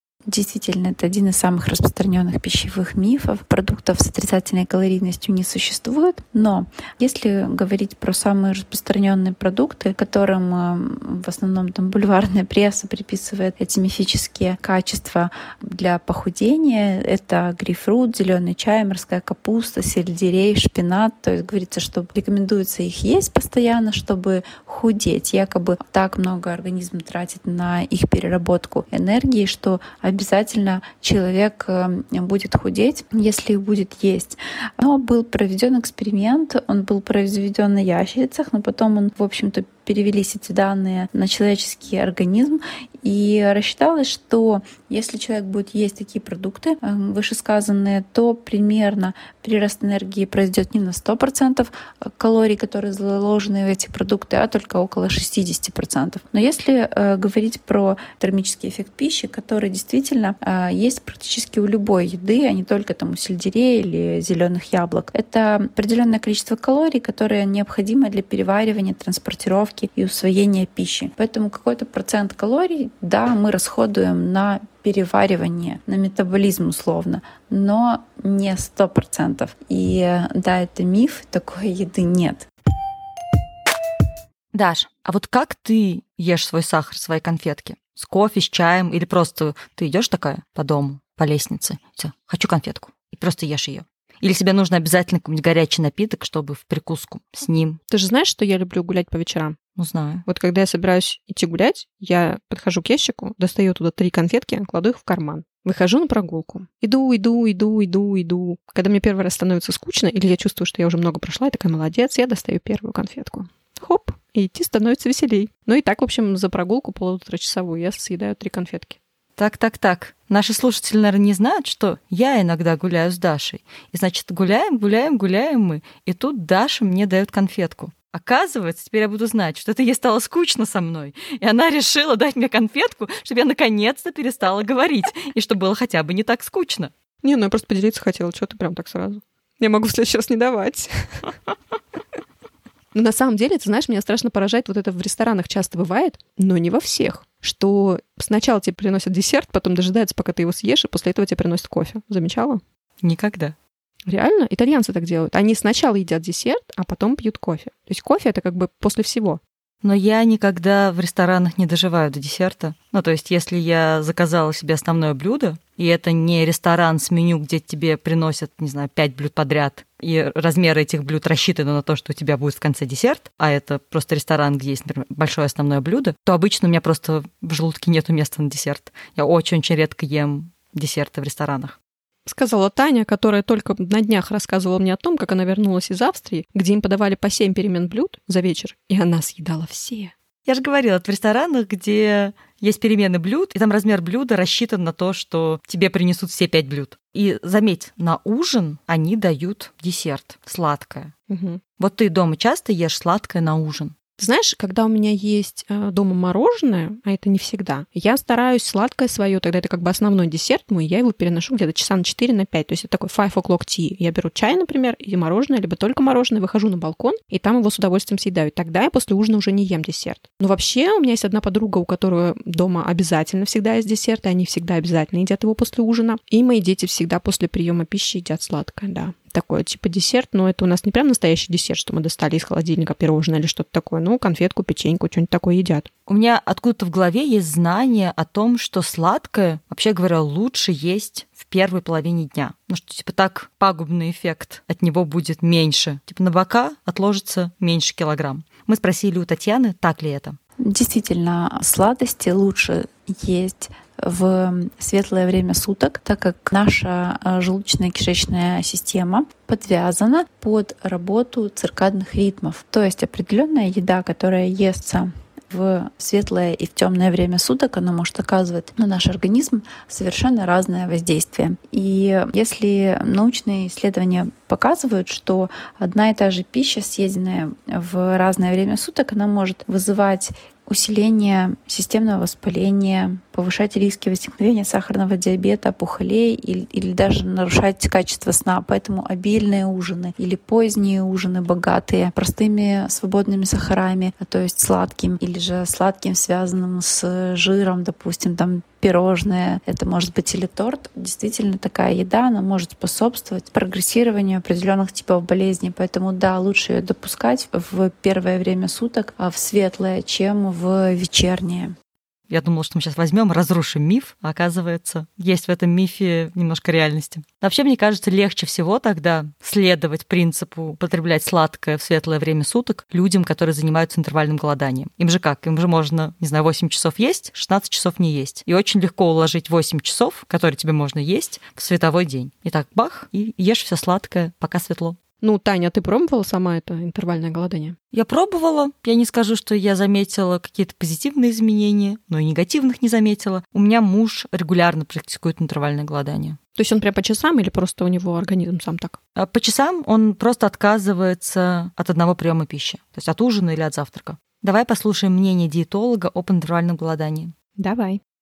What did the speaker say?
Действительно, это один из самых распространенных пищевых мифов. Продуктов с отрицательной калорийностью не существует. Но если говорить про самые распространенные продукты, которым э, в основном там бульварная пресса приписывает эти мифические качества для похудения, это грейпфрут, зеленый чай, морская капуста, сельдерей, шпинат. То есть говорится, что рекомендуется их есть постоянно, чтобы худеть. Якобы так много организм тратит на их переработку энергии, что обязательно человек э, будет худеть, если будет есть. Но был проведен эксперимент, он был произведен на ящерицах, но потом он, в общем-то, перевелись эти данные на человеческий организм, и рассчиталось, что если человек будет есть такие продукты, э, вышесказанные, то примерно прирост энергии произойдет не на 100% калорий, которые заложены в эти продукты, а только около 60%. Но если э, говорить про термический эффект пищи, который действительно э, есть практически у любой еды, а не только там у сельдерея или зеленых яблок, это определенное количество калорий, которое необходимо для переваривания, транспортировки переварки и усвоения пищи. Поэтому какой-то процент калорий, да, мы расходуем на переваривание, на метаболизм условно, но не сто процентов. И да, это миф, такой еды нет. Даш, а вот как ты ешь свой сахар, свои конфетки? С кофе, с чаем или просто ты идешь такая по дому, по лестнице, все, хочу конфетку, и просто ешь ее? Или тебе нужно обязательно какой-нибудь горячий напиток, чтобы в прикуску с ним? Ты же знаешь, что я люблю гулять по вечерам? Ну, знаю. Вот когда я собираюсь идти гулять, я подхожу к ящику, достаю туда три конфетки, кладу их в карман. Выхожу на прогулку. Иду, иду, иду, иду, иду. Когда мне первый раз становится скучно, или я чувствую, что я уже много прошла, я такая молодец, я достаю первую конфетку. Хоп, и идти становится веселей. Ну и так, в общем, за прогулку полуторачасовую я съедаю три конфетки. Так, так, так. Наши слушатели, наверное, не знают, что я иногда гуляю с Дашей. И, значит, гуляем, гуляем, гуляем мы. И тут Даша мне дает конфетку. Оказывается, теперь я буду знать, что это ей стало скучно со мной. И она решила дать мне конфетку, чтобы я наконец-то перестала говорить. И чтобы было хотя бы не так скучно. Не, ну я просто поделиться хотела. Что ты прям так сразу? Я могу в следующий раз не давать. Но на самом деле, ты знаешь, меня страшно поражает, вот это в ресторанах часто бывает, но не во всех, что сначала тебе приносят десерт, потом дожидаются, пока ты его съешь, и после этого тебе приносят кофе. Замечала? Никогда. Реально? Итальянцы так делают. Они сначала едят десерт, а потом пьют кофе. То есть кофе это как бы после всего. Но я никогда в ресторанах не доживаю до десерта. Ну, то есть, если я заказала себе основное блюдо, и это не ресторан с меню, где тебе приносят, не знаю, пять блюд подряд, и размеры этих блюд рассчитаны на то, что у тебя будет в конце десерт, а это просто ресторан, где есть, например, большое основное блюдо, то обычно у меня просто в желудке нету места на десерт. Я очень-очень редко ем десерты в ресторанах сказала Таня, которая только на днях рассказывала мне о том, как она вернулась из Австрии, где им подавали по семь перемен блюд за вечер, и она съедала все. Я же говорила, в ресторанах, где есть перемены блюд, и там размер блюда рассчитан на то, что тебе принесут все пять блюд. И заметь, на ужин они дают десерт, сладкое. Угу. Вот ты дома часто ешь сладкое на ужин? Знаешь, когда у меня есть э, дома мороженое, а это не всегда, я стараюсь сладкое свое, тогда это как бы основной десерт мой, я его переношу где-то часа на 4 на 5. То есть это такой 5 o'clock tea. Я беру чай, например, и мороженое, либо только мороженое, выхожу на балкон, и там его с удовольствием съедаю. Тогда я после ужина уже не ем десерт. Но вообще у меня есть одна подруга, у которой дома обязательно всегда есть десерт, и они всегда обязательно едят его после ужина. И мои дети всегда после приема пищи едят сладкое, да такое, типа десерт, но это у нас не прям настоящий десерт, что мы достали из холодильника пирожное или что-то такое, ну, конфетку, печеньку, что-нибудь такое едят. У меня откуда-то в голове есть знание о том, что сладкое, вообще говоря, лучше есть в первой половине дня. Ну что, типа, так пагубный эффект от него будет меньше. Типа, на бока отложится меньше килограмм. Мы спросили у Татьяны, так ли это. Действительно, сладости лучше есть в светлое время суток, так как наша э, желудочная кишечная система подвязана под работу циркадных ритмов. То есть определенная еда, которая естся в светлое и в темное время суток оно может оказывать на наш организм совершенно разное воздействие. И если научные исследования показывают, что одна и та же пища, съеденная в разное время суток, она может вызывать усиление системного воспаления, повышать риски возникновения сахарного диабета, опухолей или, или даже нарушать качество сна. Поэтому обильные ужины или поздние ужины, богатые простыми свободными сахарами, а то есть сладким или же сладким, связанным с жиром, допустим, там пирожное, это может быть или торт. Действительно, такая еда, она может способствовать прогрессированию определенных типов болезней. Поэтому, да, лучше ее допускать в первое время суток, а в светлое, чем в вечернее. Я думала, что мы сейчас возьмем, разрушим миф, а оказывается, есть в этом мифе немножко реальности. Вообще, мне кажется, легче всего тогда следовать принципу потреблять сладкое в светлое время суток людям, которые занимаются интервальным голоданием. Им же как? Им же можно, не знаю, 8 часов есть, 16 часов не есть. И очень легко уложить 8 часов, которые тебе можно есть, в световой день. Итак, бах, и ешь все сладкое, пока светло. Ну, Таня, ты пробовала сама это интервальное голодание? Я пробовала. Я не скажу, что я заметила какие-то позитивные изменения, но и негативных не заметила. У меня муж регулярно практикует интервальное голодание. То есть он прям по часам или просто у него организм сам так? А по часам он просто отказывается от одного приема пищи, то есть от ужина или от завтрака. Давай послушаем мнение диетолога об интервальном голодании. Давай.